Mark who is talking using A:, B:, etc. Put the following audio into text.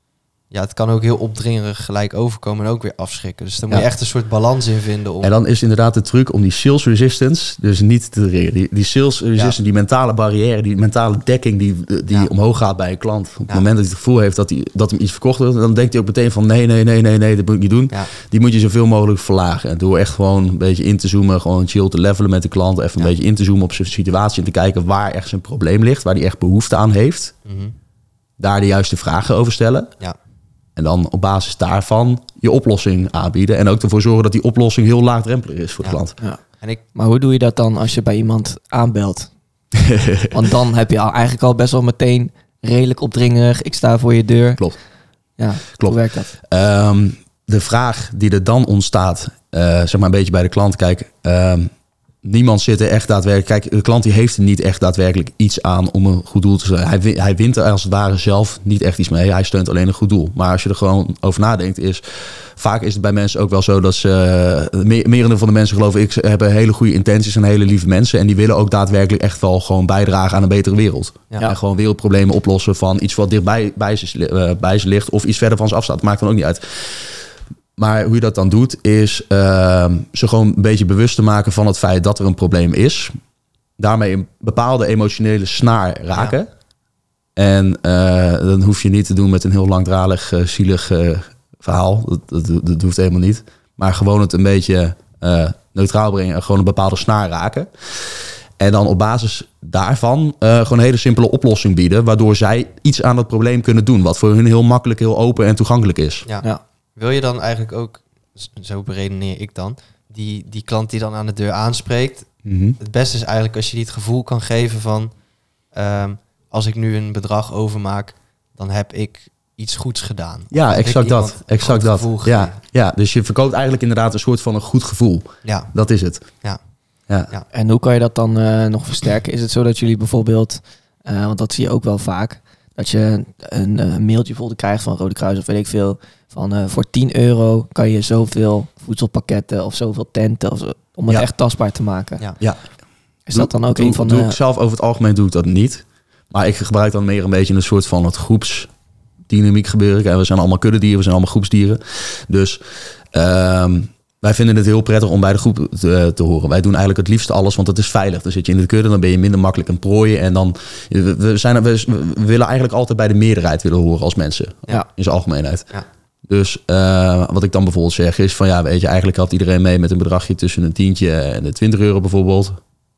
A: ja, het kan ook heel opdringerig gelijk overkomen en ook weer afschrikken. Dus daar moet
B: Ja.
A: je echt een soort balans in vinden. Om,
B: En dan is inderdaad de truc om die sales resistance dus niet te triggeren. Die, die sales resistance, die mentale barrière, die mentale dekking die, die
A: Ja.
B: omhoog gaat bij een klant. Op het moment dat hij het gevoel heeft dat, hij, dat hem iets verkocht wordt, dan denkt hij ook meteen van nee, nee, nee, nee, nee, dat moet ik niet doen. Die moet je zoveel mogelijk verlagen. En door echt gewoon een beetje in te zoomen, gewoon chill te levelen met de klant. Even een beetje in te zoomen op zijn situatie en te kijken waar echt zijn probleem ligt, waar hij echt behoefte aan heeft.
A: mhm,
B: Daar de juiste vragen over stellen.
A: ja,
B: En dan op basis daarvan je oplossing aanbieden. En ook ervoor zorgen dat die oplossing heel laagdrempelig is voor de
A: Ja.
B: klant.
C: Ja.
A: en ik,
C: Maar hoe doe je dat dan als je bij iemand aanbelt? Want dan heb je al eigenlijk al best wel meteen redelijk opdringerig. Ik sta voor je deur.
B: Klopt.
C: Ja,
B: Klopt.
C: hoe werkt dat?
B: Ehm, de vraag die er dan ontstaat, eh, zeg maar een beetje bij de klant. Kijk, ehm, niemand zit er echt daadwerkelijk... Kijk, de klant die heeft er niet echt daadwerkelijk iets aan om een goed doel te steunen. Hij, hij wint er als het ware zelf niet echt iets mee. Hij steunt alleen een goed doel. Maar als je er gewoon over nadenkt, is... Vaak is het bij mensen ook wel zo dat ze... merendeel van de mensen, geloof ik, hebben hele goede intenties en hele lieve mensen. En die willen ook daadwerkelijk echt wel gewoon bijdragen aan een betere wereld.
A: Ja.
B: En gewoon wereldproblemen oplossen van iets wat dichtbij bij ze, eh, bij ze ligt of iets verder van ze afstaat. Maakt dan ook niet uit. Maar hoe je dat dan doet, is ehm, ze gewoon een beetje bewust te maken van het feit dat er een probleem is. Daarmee een bepaalde emotionele snaar raken. En eh, dan hoef je niet te doen met een heel langdradig, eh, zielig eh, verhaal. Dat, dat, dat hoeft helemaal niet. Maar gewoon het een beetje eh, neutraal brengen en gewoon een bepaalde snaar raken. En dan op basis daarvan eh, gewoon een hele simpele oplossing bieden. Waardoor zij iets aan dat probleem kunnen doen. Wat voor hun heel makkelijk, heel open en toegankelijk is.
A: ja.
C: Ja.
A: Wil je dan eigenlijk ook, zo beredeneer ik dan, die, die klant die dan aan de deur aanspreekt,
B: Mhm.
A: het beste is eigenlijk als je die het gevoel kan geven van, ehm, als ik nu een bedrag overmaak, dan heb ik iets goeds gedaan.
B: Ja, exact dat. Exact dat. Ja,
A: gegeven.
B: ja, dus je verkoopt eigenlijk inderdaad een soort van een goed gevoel.
A: Ja,
B: Dat is het.
A: Ja.
B: Ja.
A: Ja.
C: En hoe kan je dat dan eh, nog versterken? Is het zo dat jullie bijvoorbeeld, eh, want dat zie je ook wel vaak, dat je een, eh, mailtje bijvoorbeeld krijgt van Rode Kruis of weet ik veel, van eh, voor 10 euro kan je zoveel voedselpakketten of zoveel tenten, of zo, om het
B: Ja.
C: echt tastbaar te maken.
A: Ja.
B: Ja.
C: Is dat dan ook
B: doe,
C: een van
B: doe
C: de...
B: ik zelf over het algemeen doe ik dat niet. Maar ik gebruik dan meer een beetje een soort van het groepsdynamiek gebeuren. Kijk, we zijn allemaal kuddedieren, we zijn allemaal groepsdieren. Dus ehm, wij vinden het heel prettig om bij de groep te, te horen. Wij doen eigenlijk het liefst alles, want het is veilig. Dan zit je in de kudde, dan ben je minder makkelijk een prooi. En dan, we, we zijn, we, we willen eigenlijk altijd bij de meerderheid willen horen als mensen.
C: Ja.
B: In zijn algemeenheid.
A: Ja.
B: Dus eh, wat ik dan bijvoorbeeld zeg is van ja, weet je, eigenlijk had iedereen mee met een bedragje tussen een tientje en de 20 euro bijvoorbeeld.